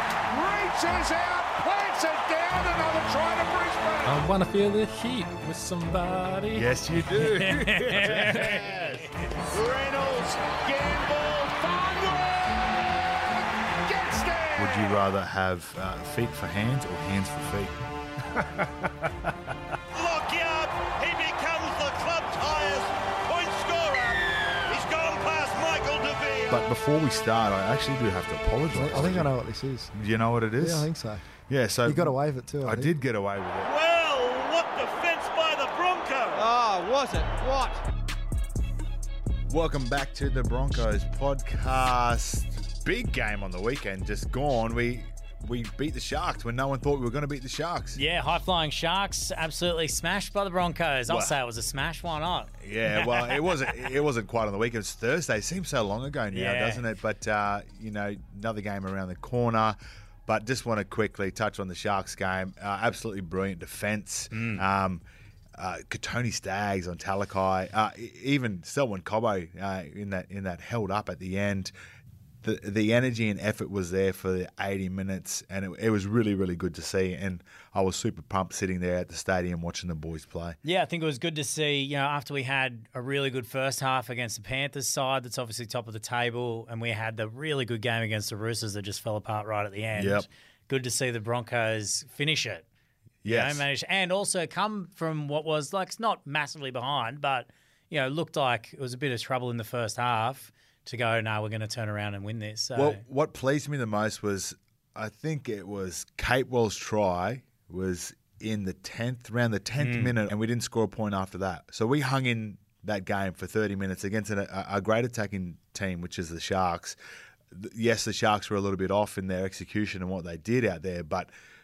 reaches out, plants it down, another try to Brisbane. I wanna feel the heat with somebody. Yes, you do. Reynolds, Gamble, Farnworth gets there. Would you rather have uh, feet for hands or hands for feet? Lockyard, he becomes the club's highest point scorer. He's gone past Michael DeVere. But before we start, I actually do have to apologise. I think I know what this is. Do you know what it is? Yeah, I think so. Yeah, so. You got away with it too. I, I, think. did get away with it. well, what defence by the Broncos. Oh, was it? What? Welcome back to the Broncos podcast. Big game on the weekend, just gone. We we beat the Sharks when no one thought we were going to beat the Sharks. Yeah, high flying sharks, absolutely smashed by the Broncos. I'll Wow. say it was a smash. Why not? Yeah, well, it wasn't it wasn't quite on the weekend. It was Thursday. It seems so long ago now, Yeah. doesn't it? But uh, you know, another game around the corner. But just want to quickly touch on the Sharks game. Uh, absolutely brilliant defence. Um, uh, Katoni Staggs on Talakai, uh, e- even Selwyn Cobbo uh, in that in that held up at the end. The, the energy and effort was there for the 80 minutes, and it, it was really, really good to see. And I was super pumped sitting there at the stadium watching the boys play. Yeah, I think it was good to see, you know, after we had a really good first half against the Panthers side, that's obviously top of the table, and we had the really good game against the Roosters that just fell apart right at the end. Yep. Good to see the Broncos finish it. you know, Yes. manage, and also come from what was like not massively behind, but you know, looked like it was a bit of trouble in the first half to go. No, we're going to turn around and win this. So Well, what pleased me the most was I think it was Capewell's try was in the tenth round, the tenth minute, and we didn't score a point after that. So we hung in that game for thirty minutes against an, a, a great attacking team, which is the Sharks. Th- Yes, the Sharks were a little bit off in their execution and what they did out there, but